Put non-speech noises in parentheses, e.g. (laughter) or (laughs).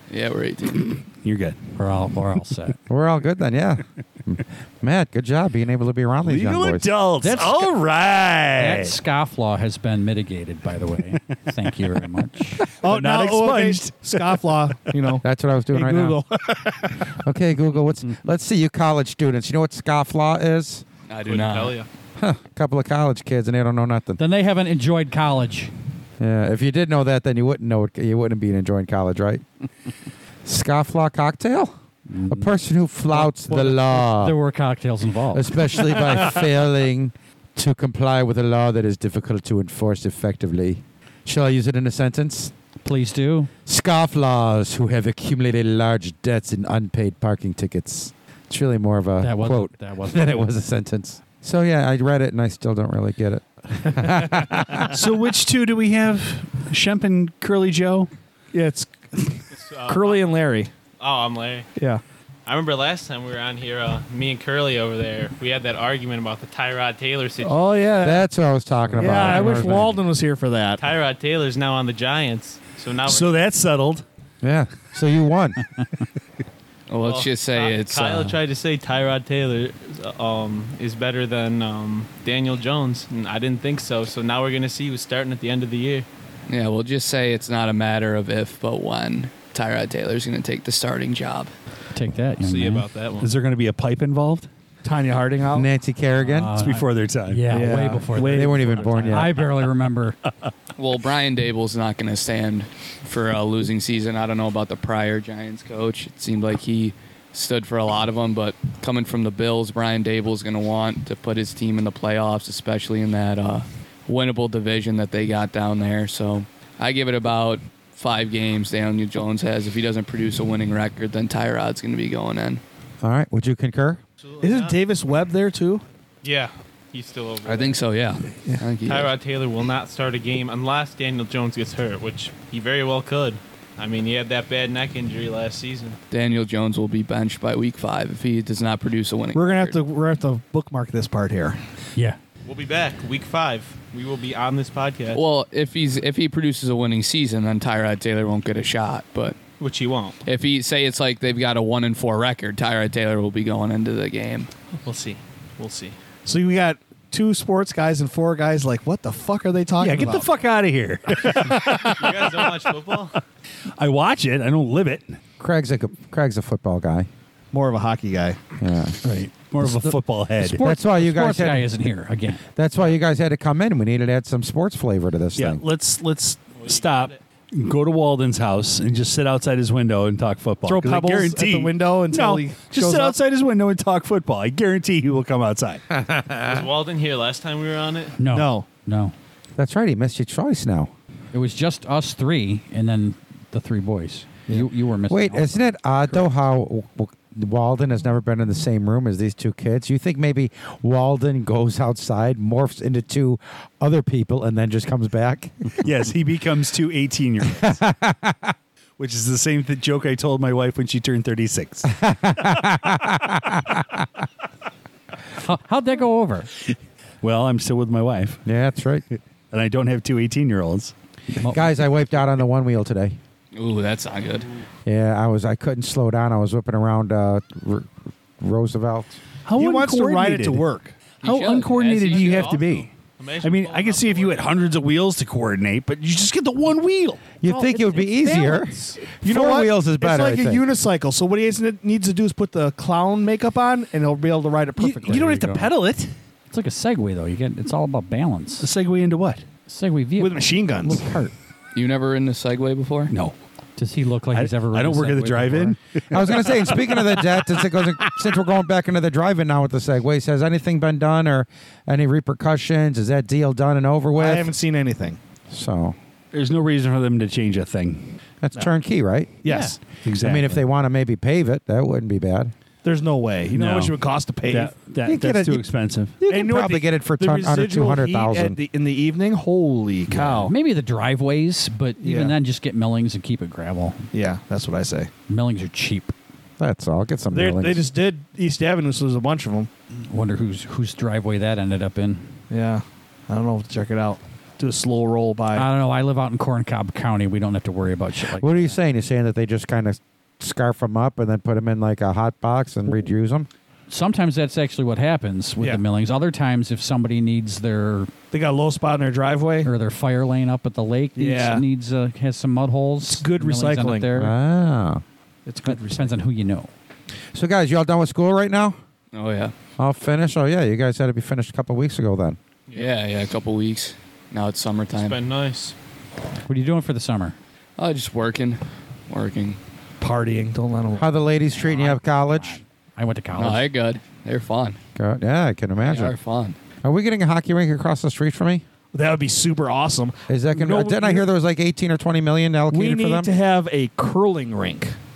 Yeah, we're 18. You're good. We're all we're all set. We're all good then, yeah. (laughs) Matt, good job being able to be around these young boys. adults. That's- All right. that scofflaw has been mitigated, by the way. Thank you very much. Oh, But not no, oh, okay. expunged. (laughs) Scofflaw. You know. That's what I was doing Hey, right (laughs) Google. now. Okay, Google. What's let's see you college students. You know what scofflaw is? I do not. Tell you. A couple of college kids and they don't know nothing. Then they haven't enjoyed college. Yeah, if you did know that, then you wouldn't know it. You wouldn't be enjoying college, (laughs) right? scofflaw cocktail. Mm. A person who flouts the law. there were cocktails (laughs) involved. especially by failing to comply with a law that is difficult to enforce effectively. Shall I use it in a sentence? Please do. Scofflaws who have accumulated large debts in unpaid parking tickets. It's really more of a That was quote That was than it was a sentence. So yeah, I read it and I still don't really get it. so which two do we have? Shemp and Curly Joe? yeah, it's It's, uh, Curly and Larry. Oh, I'm Larry. Yeah. I remember last time we were on here, uh, me and Curly over there, we had that argument about the Tyrod Taylor situation. Oh yeah. That's what I was talking about. yeah. I wish remember that. Walden was here for that. Tyrod Taylor's now on the Giants, so now So that's settled. Yeah. So you won. Well, we're, let's well, just say Ky- it's Kyle uh, tried to say Tyrod Taylor uh, um, is better than um, Daniel Jones, and I didn't think so. So now we're gonna see who's starting at the end of the year. yeah. We'll just say it's not a matter of if, but when Tyrod Taylor's going to take the starting job. Take that. young See man. about that one. Is there going to be a pipe involved? Tanya Harding out. Nancy Kerrigan. Uh, Uh, It's before their time. Yeah, Yeah. way before Way- they weren't even born that. yet. I (laughs) barely remember. Well, Brian Dable's not going to stand for a losing season. I don't know about the prior Giants coach. It seemed like he stood for a lot of them, but coming from the Bills, Brian Dable's going to want to put his team in the playoffs, especially in that uh, winnable division that they got down there. So I give it about five games Daniel Jones has. If he doesn't produce a winning record, then Tyrod's going to be going in. All right. Would you concur? Absolutely Isn't not. Davis Webb there too? Yeah, he's still over. I think so, yeah. I think he is. Tyrod Taylor will not start a game unless Daniel Jones gets hurt, which he very well could. I mean, he had that bad neck injury last season. Daniel Jones will be benched by week five if he does not produce a winning We're gonna have record. to we're gonna have to bookmark this part here. Yeah. We'll be back week five. We will be on this podcast, Well, if he's if he produces a winning season, then Tyrod Taylor won't get a shot. But which he won't. if he say it's like they've got a one and four record, Tyrod Taylor will be going into the game. We'll see. We'll see. So you got two sports guys and four guys like, what the fuck are they talking Yeah, about? get the fuck out of here. (laughs) You guys don't watch football? I watch it. I don't live it. Craig's like a Craig's a football guy. More of a hockey guy. Yeah. Right. More of a football head. That's why you sports guys had- guy isn't here again. That's why you guys had to come in. We needed to add some sports flavor to this yeah. thing. Let's let's stop. Go to Walden's house and just sit outside his window and talk football. Throw 'Cause I pebbles at guarantee- the window until No, he just shows sit up. outside his window and talk football. I guarantee he will come (laughs) outside. Uh-huh. Was Walden here last time we were on it? No. No. No. That's right. He missed your choice now. It was just us three and then the three boys. You you were missing. Wait, out. isn't it odd though how W- W- Walden has never been in the same room as these two kids? You think maybe Walden goes outside, morphs into two other people, and then just (laughs) comes back? yes, he becomes two 18 year olds, (laughs) which is the same th- joke I told my wife when she turned (laughs) 36. How, how'd that go over? well, I'm still with my wife, yeah, that's right. and I don't have two 18 year olds. Guys, I wiped out on the one wheel today. Ooh, that's not good. Yeah, I was. I couldn't slow down. I was whipping around uh, R- Roosevelt. How he wants to ride it to uncoordinated- work. How should, uncoordinated as he do you should have to also. be? Imagine I mean, pulling I can up see if the you work. had hundreds of wheels to coordinate, but you just get the one wheel. You'd think it would be easier. You Four know what? wheels is better. It's like I a think. unicycle. So what he has- needs to do is put the clown makeup on, and he'll be able to ride it You, perfectly. you don't There have to you go. pedal it. It's like a Segway though. You get it's all about A balance. segue into what? Segway vehicle with machine guns. Little cart. You never ridden a Segway before? No. Does he look like I, he's ever? I ridden don't a work at the Segway drive in. before? I was going to say, and speaking of the debt, since, it goes, since we're going back into the drive-in now with the segue, has anything been done or any repercussions? Is that deal done and over with? I haven't seen anything. So There's no reason for them to change a thing. that's turnkey, right? Yes, Exactly. I mean, if they want to maybe pave it, that wouldn't be bad. there's no way. You know No. how much it would cost to pave. that, You get that, that's a- too you- expensive. You And can know what, probably the- get it for the ton, under two residual heat hundred at thousand. the- in the evening. Holy cow! Maybe the driveways, but even Yeah. then, just get millings and keep it gravel. Yeah, that's what I say. millings Millings are cheap. That's all. Get some. They railings. they just did East Avenue, so there's a bunch of them. Wonder whose whose driveway that ended up in. Yeah, I don't know. if to Check it out. Do a slow roll by. I don't know. I live out in Corncob County. We don't have to worry about shit like. What are you saying? You're saying that they just kind of scarf them up and then put them in like a hot box and reuse them? Sometimes that's actually what happens with Yeah. the millings. Other times, if somebody needs their they got a low spot in their driveway. or their fire lane up at the lake needs, Yeah. needs uh, has some mud holes. good millings end up recycling. there. Wow. It's good. But depends on who you know. Ah. So guys, you all done with school right now? Oh yeah. All finished? Oh yeah, you guys had to be finished a couple weeks ago then. Yeah, yeah. A couple weeks. Now it's It's summertime. been nice. What are you doing for the summer? oh, just working, working. Partying. Don't let them. How the ladies treating you at college? I went to No, college. they're good. They're fun. God, yeah, I can They are imagine. fun. Are we getting a hockey rink across the street from me? That would be super awesome. Is that gonna? No, didn't I hear there was like eighteen or twenty million We allocated for them? need to have a curling rink.